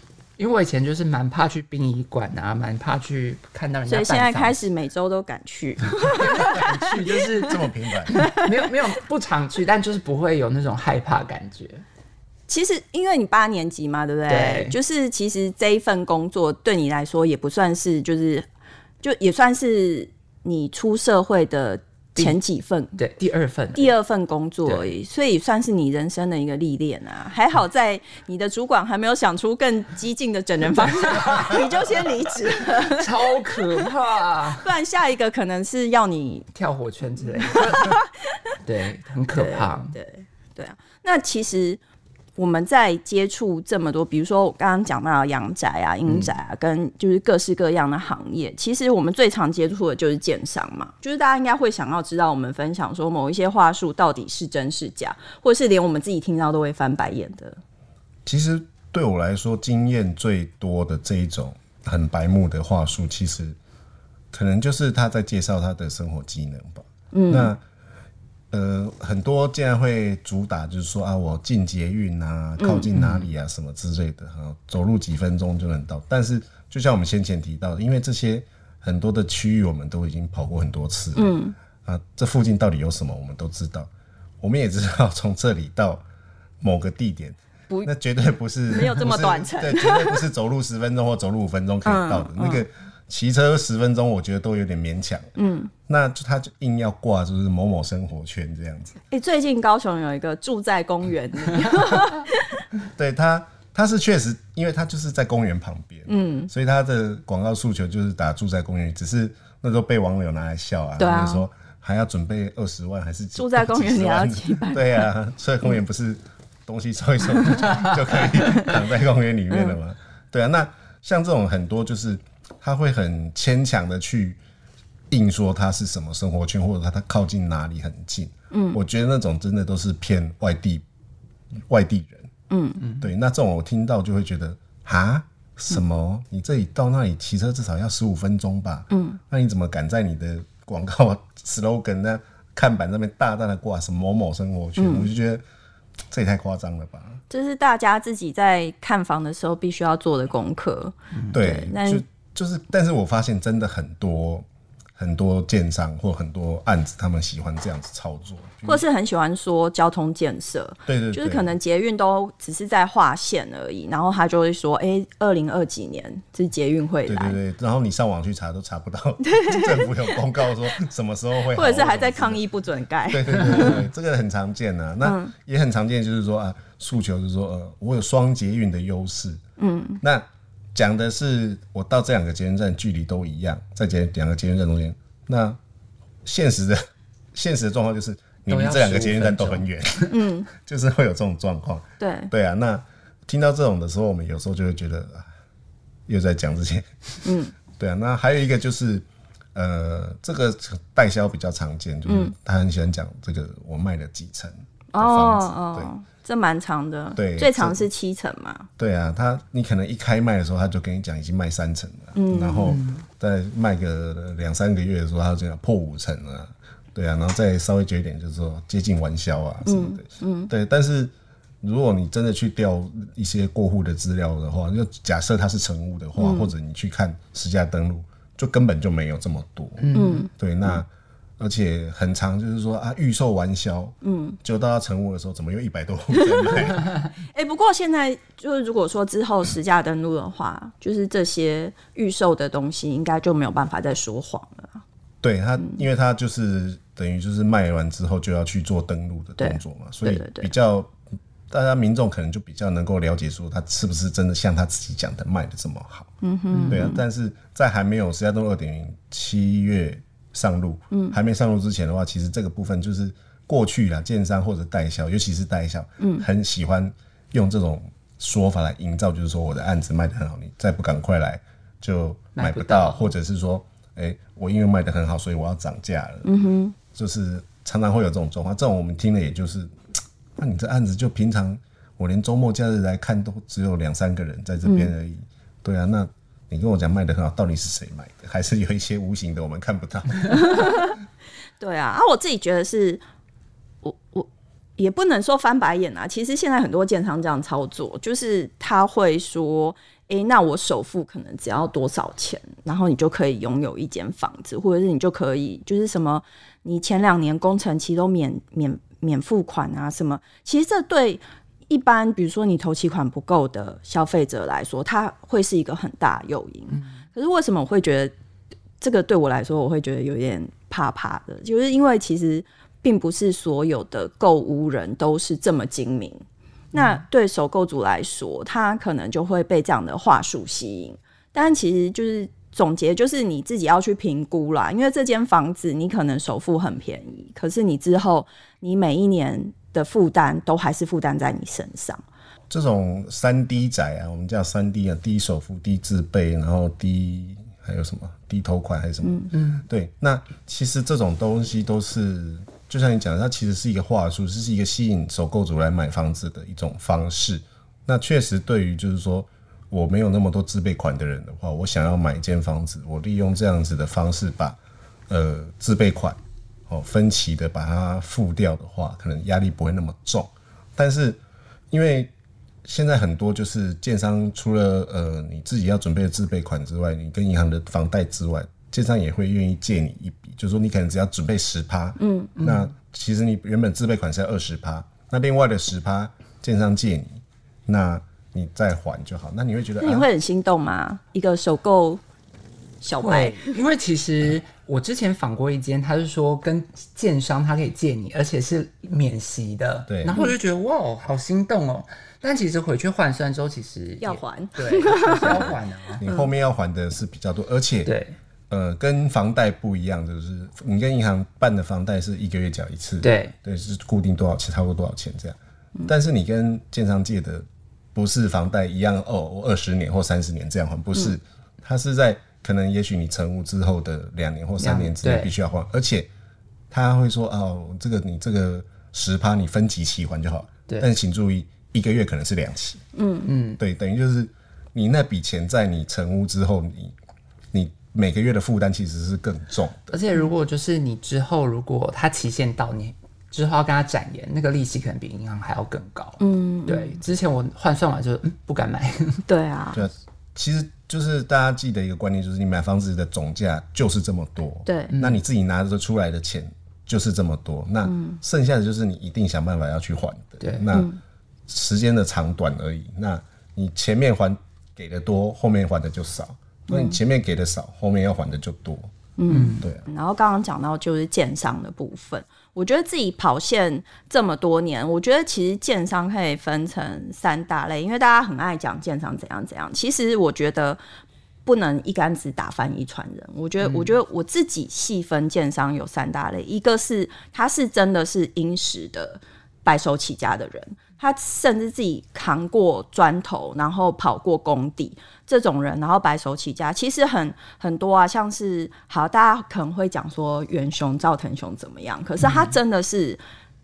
因为我以前就是蛮怕去殡仪馆啊，蛮怕去看到人所家以办现丧事，在开始每周都敢去，去就是 这么频繁，没有没有不常去，但就是不会有那种害怕感觉。其实因为你八年级嘛，对不对？对就是其实这一份工作对你来说也不算是，就是就也算是你出社会的前几份。对，第二份第二份工作而已，所以算是你人生的一个历练啊。还好在你的主管还没有想出更激进的整人方式， 你就先离职了，超可怕，不然下一个可能是要你跳火圈之类的， 对，很可怕。对对啊，那其实我们在接触这么多，比如说我刚刚讲到阳宅啊、阴宅嗯啊，跟就是各式各样的行业，其实我们最常接触的就是建商嘛。就是大家应该会想要知道我们分享说某一些话术到底是真是假，或是连我们自己听到都会翻白眼的。其实对我来说，经验最多的这一种很白目的话术，其实可能就是他在介绍他的生活技能吧。嗯，那呃，很多竟然会主打就是说啊，我进捷运啊，靠近哪里啊，什么之类的哈，走路几分钟就能到。但是就像我们先前提到的，因为这些很多的区域我们都已经跑过很多次，嗯，啊，这附近到底有什么我们都知道，我们也知道从这里到某个地点不，那绝对不是没有这么不是短程嗯对，绝对不是走路十分钟或走路五分钟可以到的，那个骑车十分钟我觉得都有点勉强，嗯，那就他就硬要挂就是某某生活圈这样子。哎、最近高雄有一个住在公园里， 对他，他是确实，因为他就是在公园旁边，嗯，所以他的广告诉求就是打住在公园，只是那时候被网友拿来笑啊，对啊他们说还要准备二十万还是几住在公园几你十万要几百万 对啊，住在公园不是东西收一收就就可以躺在公园里面了吗？嗯对啊，那像这种很多就是他会很牵强的去。硬说它是什么生活圈，或者它它靠近哪里很近，嗯，我觉得那种真的都是骗外地外地人，嗯对，那这种我听到就会觉得啊，什么？你这里到那里骑车至少要十五分钟吧？嗯，那你怎么敢在你的广告 slogan 那看板上面大大的挂什么某某生活圈？我就觉得这也太夸张了吧？这是大家自己在看房的时候必须要做的功课。对，那就就是，但是我发现真的很多很多建商或很多案子，他们喜欢这样子操作。或是很喜欢说交通建设，对对对，就是可能捷运都只是在划线而已，然后他就会说：“哎、二零二几年是捷运会对来。对对，然后你上网去查都查不到 政府有公告说什么时候会好， 或者是还在什么之类的抗议不准盖，对对对对，对，这个很常见呐、那也很常见，就是说啊，诉求就是说，呃，我有双捷运的优势。嗯，那讲的是我到这两个捷运站距离都一样，在捷两个捷运站中间，那现实的现实的状况就是，你离这两个捷运站都很远。嗯， 就是会有这种状况。 对，对啊，那听到这种的时候，我们有时候就会觉得啊又在讲这些。嗯， 对啊。那还有一个就是，呃，这个代销比较常见，就是他很喜欢讲这个我卖了几层的房子。哦，这蛮长的，对最长是七层嘛，对对啊，他你可能一开卖的时候，他就跟你讲已经卖三层了，然后再卖个两三个月的时候，他就讲破五层了。对啊，然后再稍微久一点，就是说接近完销啊什么的。嗯，对，但是。如果你真的去调一些过户的资料的话，就假设它是成屋的话，或者你去看实价登录，就根本就没有这么多。嗯，对，那、而且很长，就是说啊，预售完销，嗯，就到它成屋的时候，怎么又一百多户在卖？哎、不过现在就是如果说之后实价登录的话，就是这些预售的东西应该就没有办法再说谎了。对它，嗯因为它就是等于就是卖完之后就要去做登录的动作嘛，所以对对比较。大家民众可能就比较能够了解，说它是不是真的像他自己讲的卖的这么好，嗯哼，对啊。但是在还没有实价登录二点零七月上路，嗯，还没上路之前的话，其实这个部分就是过去啦，建商或者代销，尤其是代销，嗯，很喜欢用这种说法来营造，就是说我的案子卖得很好，你再不赶快来就买买不不到，到或者是说，哎、我因为卖得很好，所以我要涨价了，嗯哼，就是常常会有这种状况，这种我们听了也就是。那你这案子就平常我连周末假日来看都只有两三个人在这边而已。对啊，那你跟我讲卖的很好，到底是谁买的？还是有一些无形的我们看不到？对啊，啊，我自己觉得是，我我也不能说翻白眼啊。其实现在很多建商这样操作，就是他会说，诶、那我首付可能只要多少钱，然后你就可以拥有一间房子，或者是你就可以就是什么，你前两年工程期都免免免付款啊什么。其实这对一般比如说你头期款不够的消费者来说，它会是一个很大的诱因。可是为什么我会觉得这个对我来说，我会觉得有点怕怕的，就是因为其实并不是所有的购物人都是这么精明。那对首购族来说，他可能就会被这样的话术吸引，但其实就是总结，就是你自己要去评估啦。因为这间房子你可能首付很便宜，可是你之后你每一年的负担都还是负担在你身上。这种三低宅啊，我们叫三低啊，低首付、低自备，然后低还有什么低头款还是什么？嗯，对。那其实这种东西都是，就像你讲的，它其实是一个话术，这是一个吸引首购族来买房子的一种方式。那确实，对于就是说我没有那么多自备款的人的话，我想要买一间房子，我利用这样子的方式把呃自备款哦分期的把它付掉的话，可能压力不会那么重。但是因为现在很多就是建商除了呃你自己要准备的自备款之外，你跟银行的房贷之外，建商也会愿意借你一笔，就是说你可能只要准备十趴，嗯，那其实你原本自备款是二十趴，那另外的十趴建商借你，那你再还就好。那你会觉得那你啊会很心动吗？一个首购小白会，因为其实我之前访过一间，他是说跟建商他可以借你，而且是免息的。对然后我就觉得哇，好心动哦！但其实回去换算之后，其实也要还对，就是要还啊。你后面要还的是比较多，而 且对呃，跟房贷不一样，就是你跟银行办的房贷是一个月缴一次，对对，是固定多少钱，差不多多少钱这样。但是你跟建商借的不是房贷一样哦，我二十年或三十年这样还，不是，它是在可能也许你成屋之后的两年或三年之内对必须要还，而且他会说哦，这个你这个十趴你分几期还就好，对但是请注意，一个月可能是两期，嗯嗯，对，等于就是你那笔钱在你成屋之后，你你每个月的负担其实是更重的。而且如果就是你之后如果他期限到你。之后要跟他展延，那个利息可能比银行还要更高。嗯，对，之前我换算完就、嗯、不敢买。对啊，对啊，其实就是大家记得一个观念，就是你买房子的总价就是这么多，对那你自己拿着出来的钱就是这么多，那嗯剩下的就是你一定想办法要去还的，对那时间的长短而已。那你前面还给的多，后面还的就少；嗯那你前面给的少，后面要还的就多。嗯，对啊，然后刚刚讲到就是建商的部分，我觉得自己跑线这么多年，我觉得其实建商可以分成三大类，因为大家很爱讲建商怎样怎样，其实我觉得。不能一竿子打翻一船人，我觉得，我觉得我自己细分建商有三大类，一个是他是真的是殷实的白手起家的人，他甚至自己扛过砖头，然后跑过工地，这种人，然后白手起家，其实很很多啊，像是好，大家可能会讲说元雄、赵腾雄怎么样，可是他真的是，